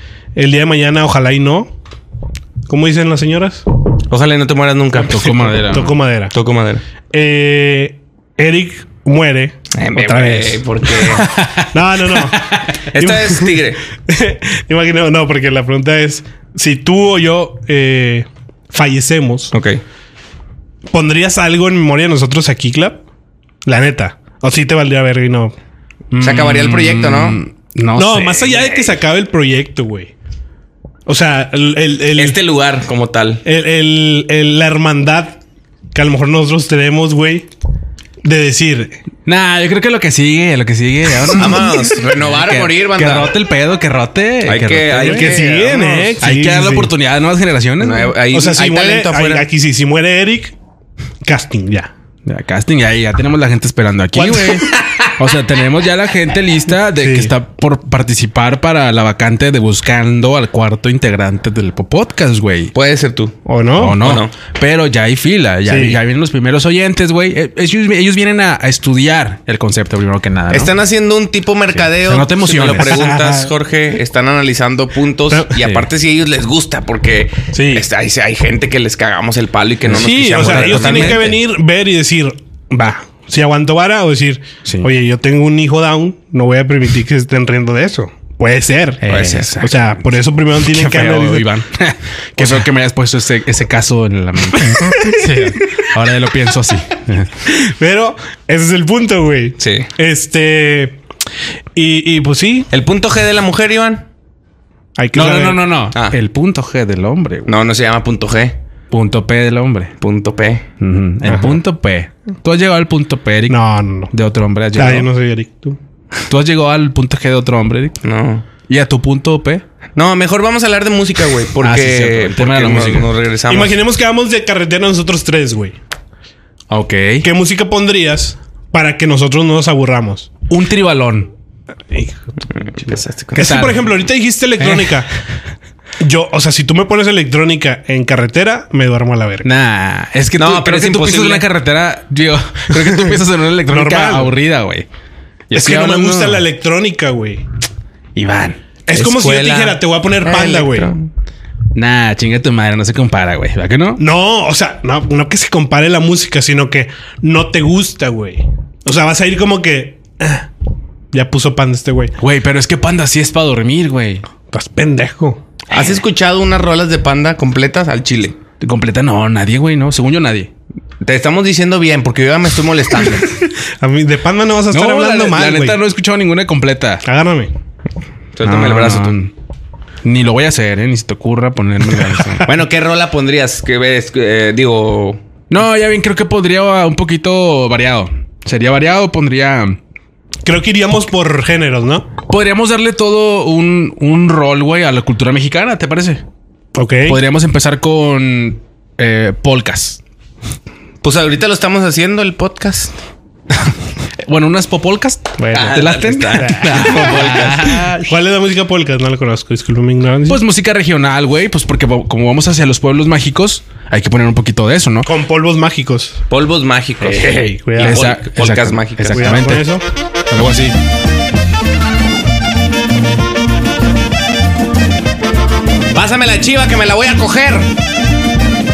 el día de mañana, ojalá y no. ¿Cómo dicen las señoras? Ojalá y no te mueras nunca. Tocó madera. Tocó madera. Toco madera. Eh, Eric muere. Eh, otra vez. Porque... No, no, no. Esta es tigre. Imagino, no, porque la pregunta es: si tú o yo eh, fallecemos, Ok. ¿pondrías algo en memoria de nosotros aquí, Clap? La neta. O si te valdría verga y no. Se acabaría el proyecto, ¿no? Mm, No, No, sé. más allá de que se acabe el proyecto, güey. O sea, el, el- el- Este lugar como tal. el- el- el- la hermandad que a lo mejor nosotros tenemos, güey, de decir, Nah, yo creo que lo que sigue, lo que sigue. ahora no- Vamos, renovar o que, morir, Que banda. rote el pedo, que rote. Hay que, rote, hay güey. que, que siguen, vamos. ¿eh? Hay Sí, que dar sí, la sí. oportunidad a nuevas generaciones. No, güey. Ahí, o sea, si hay muere, talento afuera. hay- aquí sí, si muere Eric, casting, ya. Ya, casting, ya, ya tenemos la gente esperando aquí, ¿Cuánto? güey. O sea, tenemos ya la gente lista de Sí. que está por participar para la vacante de buscando al cuarto integrante del podcast, güey. Puede ser tú. ¿O no? O no. o no. Pero ya hay fila, ya, Sí. ya vienen los primeros oyentes, güey. Eh, Ellos, ellos vienen a, a estudiar el concepto primero que nada. Ah, ¿no? Están haciendo un tipo mercadeo. O sea, no te Si me emociones. lo preguntas, Jorge, están analizando puntos. Pero- y aparte, si a ellos les gusta, porque Sí. está- hay, hay gente que les cagamos el palo y que no nos sí, o quisiéramos sea, ver ellos tienen que totalmente. venir, ver y decir, va, si aguanto vara o decir, Sí. oye, yo tengo un hijo down, no voy a permitir que se estén riendo de eso. Puede ser. Puede ser. O sea, por eso primero tienen Eh, Qué que feo, analizar. Iván. Qué feo que me hayas puesto ese, ese caso en la mente. Sí, ahora ya lo pienso así. Pero ese es el punto, güey. Sí. Este. Y, y, pues sí, ¿El punto G de la mujer, Iván? hay que No, no, saber. no, no, no. Ah. El punto G del hombre. güey. No, no se llama punto G. Punto P del hombre. Punto P. Ujú. El Ajá. punto P. Tú has llegado al punto P, Eric, No, no, no. de otro hombre. ¿Has Ah, llegado? yo no soy Eric. Tú. Tú has llegado al punto G de otro hombre, Eric. No. Y a tu punto P. No, mejor vamos a hablar de música, güey. Porque, Ah, sí, cierto. El tema porque de la nos, música. nos regresamos. Imaginemos que vamos de carretera nosotros tres, güey. Ok. ¿Qué música pondrías para que nosotros no nos aburramos? Un tribalón. Empezaste con- Es que, tal? por ejemplo, ahorita dijiste electrónica. Eh. Yo, o sea, si tú me pones electrónica en carretera, me duermo a la verga. Nah, es que No, tú, pero creo es que tú piensas en imposible. una carretera. Digo, creo que tú piensas en una electrónica Normal. aburrida, güey. Y es estoy que no me hablando- gusta la electrónica, güey. Iván. Es como si yo te Escuela. dijera, te voy a poner panda, güey. Nah, chinga tu madre, no se compara, güey. ¿Verdad que no? No, o sea, no, no que se compare la música, sino que no te gusta, güey. O sea, vas a ir como que. "Ah, ya puso panda este güey. Güey, pero es que Panda sí es para dormir, güey. Estás pendejo. ¿Has escuchado unas rolas de panda completas al chile? Completa, no, nadie, güey, no. Según yo, nadie. Te estamos diciendo bien, porque yo ya me estoy molestando. A mí de panda no vas a estar la- hablando la, mal, güey. neta no he escuchado ninguna completa. Agárrame. Suéltame el No, brazo. no, tú. no. Ni lo voy a hacer, ¿eh? Ni se te ocurra ponerme el brazo. Bueno, ¿qué rola pondrías? ¿Qué ves? Eh, digo, no, ya bien, creo que podría ah, un poquito variado. Sería variado, pondría. Creo que iríamos por géneros, ¿no? Podríamos darle todo un, un rol, güey, a la cultura mexicana, ¿te parece? Ok. Podríamos empezar con eh, polcas. pues ahorita lo estamos haciendo el podcast. Bueno, unas popolcas. Bueno. Ah, ¿Te laten? está. ¿Cuál es la música polka? No la conozco. Disculpe mi ignorancia. Ah, Pues música regional, güey, pues porque va- como vamos hacia los pueblos mágicos, hay que poner un poquito de eso, ¿no? con polvos mágicos. Polvos mágicos. Ey, cuidado. Y pol- Eh, Esa- polcas exacto, mágicas. exacto. Cuidado con eso. Algo así. Pásame la chiva que me la voy a coger.